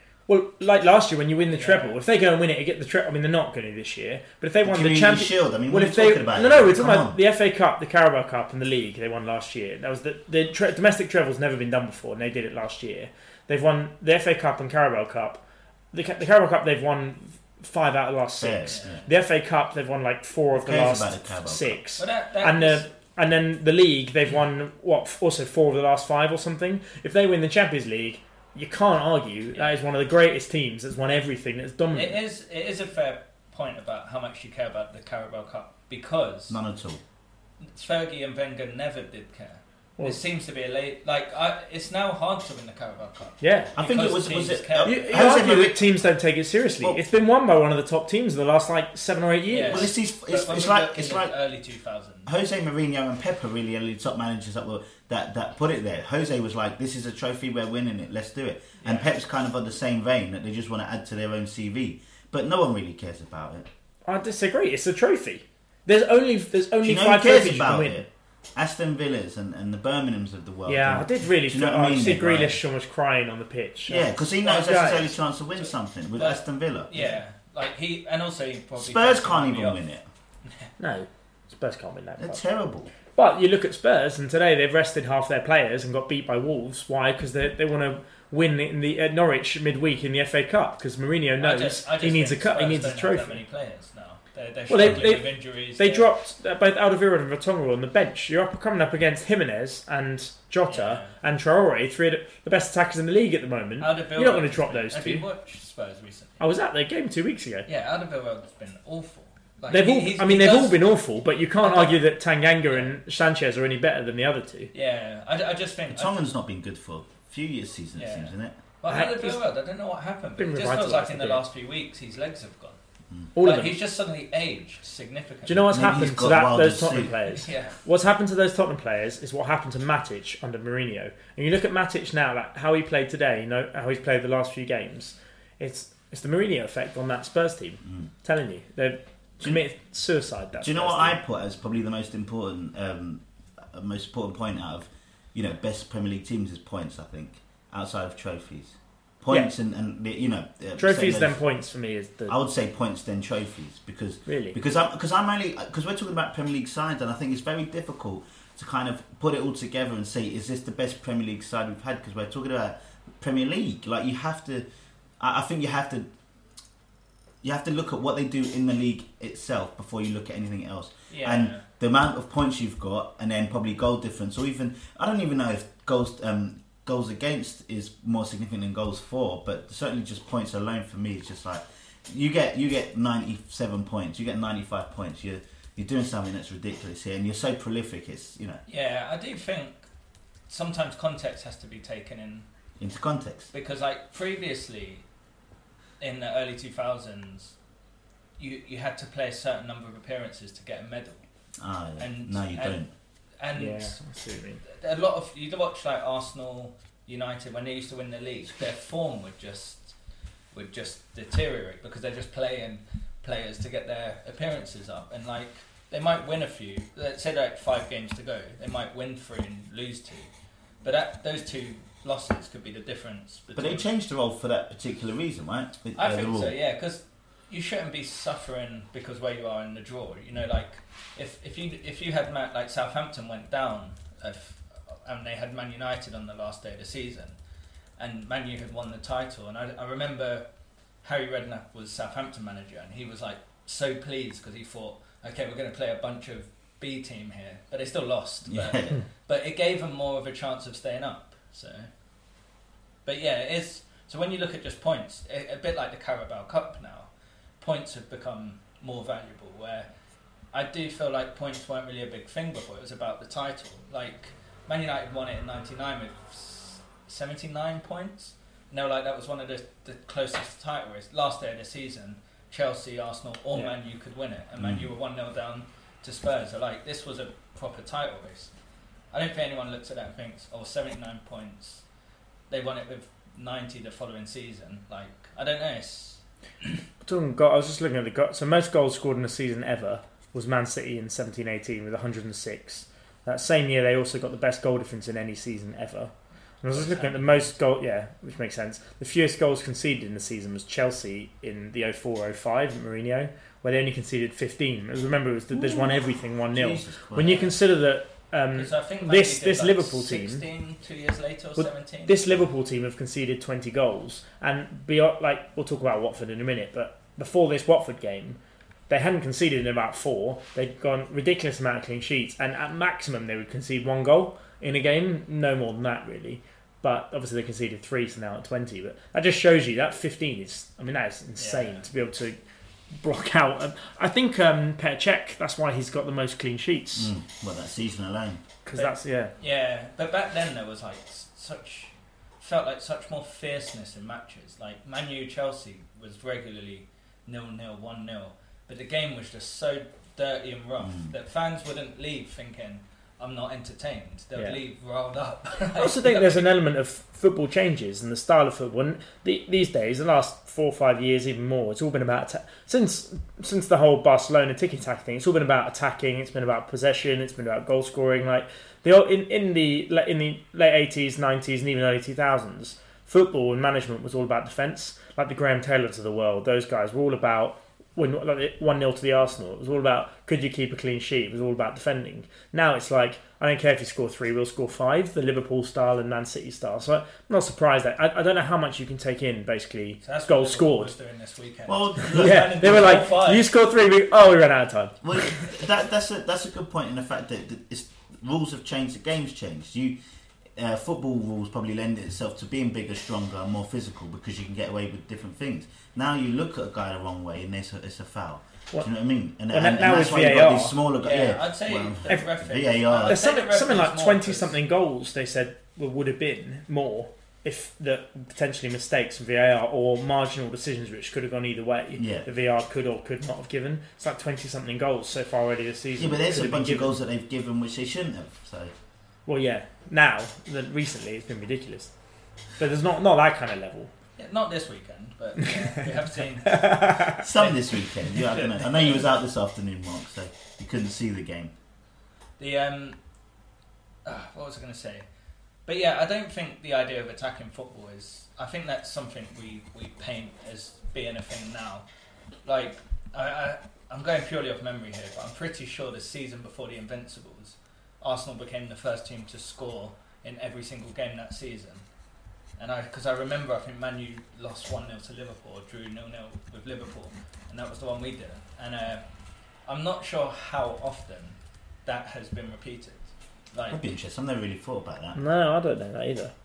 Well, like last year when you win the treble, if they go and win it, and get the treble. I mean, they're not going to this year, but if they won the Community Champions Shield. I mean, Well, what if are you they talking about? no, no, we're talking Come about on. the FA Cup, the Carabao Cup, and the league they won last year. That was the the tre- domestic trebles never been done before, and they did it last year. They've won the FA Cup and Carabao Cup. The, Ca- the Carabao Cup they've won five out of the last six. Yeah, yeah. The FA Cup they've won like four of Who the cares about last the Carabao six, But that, that and was- uh, and then the league they've won what f- also four of the last five or something. If they win the Champions League. You can't argue that is one of the greatest teams that's won everything that's dominant. It is it is a fair point about how much you care about the Carabao Cup because None at all. Fergie and Wenger never did care. Well- it seems to be a late like I, it's now hard to win the Carabao Cup. Yeah, I think it Because was teams was it care. uh, You, you Jose argue Mourinho- that teams don't take it seriously. Well- it's been won by one of the top teams in the last like seven or eight years. Well, it's, these, But it's, when it's we like look it's in the like early 2000s. Jose Mourinho and Pep are really the top managers that were that that put it there. Jose was like, "This is a trophy, we're winning it, let's do it." And Yeah. Pep's kind of on the same vein that they just want to add to their own CV, but no one really cares about it. I disagree. It's a trophy. There's only there's Do only you know five who cares trophies you can about win. it? Aston Villas and, and the Birminghams of the world. Yeah, I and, did really. Do you know feel- what I I mean, see Brian? Grealish almost crying on the pitch. yeah, because he Well, knows that's yeah. his only chance to win something with But- Aston Villa. Yeah, like he and also he probably Spurs fucked can't me even up. win it. no, Spurs can't win that. They're cup. terrible. But you look at Spurs, and today they've rested half their players and got beat by Wolves. Why? Because they they want to win in the at Norwich midweek in the FA Cup. Because Mourinho I knows just, I just he needs a think cup. He Spurs needs a don't have that trophy. many players now. They're, they're Well, they- struggling they- with injuries. They they're- dropped uh, both Alderweireld and Vertonghen on the bench. You're up, coming up against Jimenez and Jota and Traore, three of the- the best attackers in the league at the moment. Alderweireld- You're not going to drop those Have two. you watched Spurs recently? I was at their game two weeks ago. Yeah, Alderweireld has been awful. Like, they've he- all, he's- I mean, he they've does- all been awful, but you can't argue that Tanganga and Sanchez are any better than the other two. Yeah, I, I just think. I, Tongan's not been good for a few years season it Yeah. seems, isn't it? well, I- Alderweireld, I don't know what happened, but Been it just feels revitalised like in a the bit. last few weeks his legs have gone. All like, of them. He's just suddenly aged significantly. Do you know what's Maybe he's happened to got that, wilder those Tottenham suit. players? Yeah. What's happened to those Tottenham players is what happened to Matic under Mourinho. And you look at Matic now, like how he played today, you know, how he's played the last few games. It's it's the Mourinho effect on that Spurs team. telling you, they've committed suicide. That Mm. Do you know Spurs what team. I put as probably the most important, um, uh, most important point out of you know best Premier League teams is points. I think outside of trophies, points and, and the- you know uh, Trophies say then those- points for me is the I would say points then trophies because Really? because I'm because I'm only because we're talking about Premier League sides and I think it's very difficult to kind of put it all together and say is this the best Premier League side we've had because we're talking about Premier League like you have to I, I think you have to you have to look at what they do in the league itself before you look at anything else Yeah. and the amount of points you've got, and then probably goal difference, or even I don't even know if goals um, goals against is more significant than goals for, but certainly just points alone for me is just like you get you get ninety seven points, you get ninety five points, you're you're doing something that's ridiculous here, and you're so prolific. It's you know Yeah, I do think sometimes context has to be taken in into context. because like previously in the early 2000s you you had to play a certain number of appearances to get a medal Ah, yeah. And- no, you and- don't. and yeah, I see what you mean. a lot of you watch like Arsenal, United when they used to win the league, their form would just would just deteriorate because they're just playing players to get their appearances up and like they might win a few. Let's say like five games to go, they might win three and lose two, but that, those two losses could be the difference. But they between- changed the role for that particular reason, right? The- I uh, the think rule. so, yeah, because you shouldn't be suffering because where you are in the draw. You know, like if if you if you had Man- like Southampton went down, if, and they had Man United on the last day of the season, and Man U had won the title, and I, I remember Harry Redknapp was Southampton manager, and he was like so pleased because he thought, okay, we're going to play a bunch of B team here, but they still lost. Yeah. But, but it gave them more of a chance of staying up. So, but yeah, it is. So when you look at just points, a, a bit like the Carabao Cup now, points have become more valuable. Where I do feel like points weren't really a big thing before. It was about the title. Like Man United won it in '99 with s- 79 points. And they were like that was one of the, the closest title race. Last day of the season, Chelsea, Arsenal, or Yeah. Man U could win it, and Man Mm. U were one 0 down to Spurs. So like this was a proper title race. I don't think anyone looks at that and thinks, oh, 79 points. They won it with 90 the following season. Like, I don't know. It's, Talking of goal, I was just looking at the goal. So most goals scored in a season ever was Man City in 17-18 with 106. That same year, they also got the best goal difference in any season ever. And I was just looking at the most goal, yeah, which makes sense. The fewest goals conceded in the season was Chelsea in the 04-05 at Mourinho, where they only conceded 15. It was- Remember, it was the, they just won everything one 0 Jesus Christ. When you consider that um, because I think this- Mandy did, this like, Liverpool team- 16, two years later or Well, 17. this Liverpool team have conceded 20 goals, and beyond, like we'll talk about Watford in a minute, but before this Watford game, they hadn't conceded in about four. They'd gone ridiculous amount of clean sheets, and at maximum they would concede one goal in a game, no more than that really. But obviously they conceded three, so now at 20. But that just shows you that 15 is, I mean, that is insane Yeah. to be able to block out. Um, I think um, Petr Cech, that's why he's got the most clean sheets Mm, well, that season alone. because that's yeah. Yeah, but back then there was like s- such felt like such more fierceness in matches. Like Manu Chelsea was regularly nil nil one nil, but the game was just so dirty and rough Mm. that fans wouldn't leave thinking I'm not entertained. They'd Yeah. leave riled up. I also think there's an element of football changes and the style of football. And the, these days, the last four or five years, even more, it's all been about atta- since since the whole Barcelona tiki taka thing. It's all been about attacking. It's been about possession. It's been about goal scoring. Like the old, in in the le- in the late eighties, nineties, and even early two thousands, football and management was all about defence. Like the Graham Taylors of the world, those guys were all about. When, like one 0 to the Arsenal, it was all about could you keep a clean sheet. It was all about defending. Now it's like I don't care if you score three, we'll score five. The Liverpool style and Man City style. So I'm not surprised. That, I, I don't know how much you can take in. Basically, So that's what goals Liverpool scored. was doing this weekend. Well, look, Yeah, they were like, Five. you scored three. We, oh, we ran out of time. well, that, that's a that's a good point in the fact that that it's, rules have changed, the game's changed. You uh, football rules probably lend itself to being bigger, stronger, and more physical because you can get away with different things. Now you look at a guy the wrong way and it's a, it's a foul. What- Do you know what I mean? And, Well, and, that- that and was that's why you got VAR. these smaller guys. yeah, Yeah, I'd say well, the every- ref. VAR. I'd There's say the something, ref something is like more 20 because- something goals they said well, would have been more if the potentially mistakes from VAR or marginal decisions which could have gone either way, Yeah. the VAR could or could not have given. It's like 20 something goals so far already this season. yeah, but Could there's a have been bunch of given. goals that they've given which they shouldn't have. So Well, yeah, now, that recently, it's been ridiculous. But there's not, not that kind of level. Yeah, not this weekend, but yeah, we have seen. some this weekend. Yeah, I don't know. I know you was out this afternoon, Mark, so you couldn't see the game. The um, ah, what was I going to say? But yeah, I don't think the idea of attacking football is. I think that's something we we paint as being a thing now. Like I, I I'm going purely off memory here, but I'm pretty sure the season before the Invincibles, Arsenal became the first team to score in every single game that season. And I, because I remember, I think Manu lost one 0 to Liverpool, or drew nil 0 with Liverpool, and that was the one we did. And uh, I'm not sure how often that has been repeated. Like I'd be interested. I've never really thought about that. No, I don't know that either.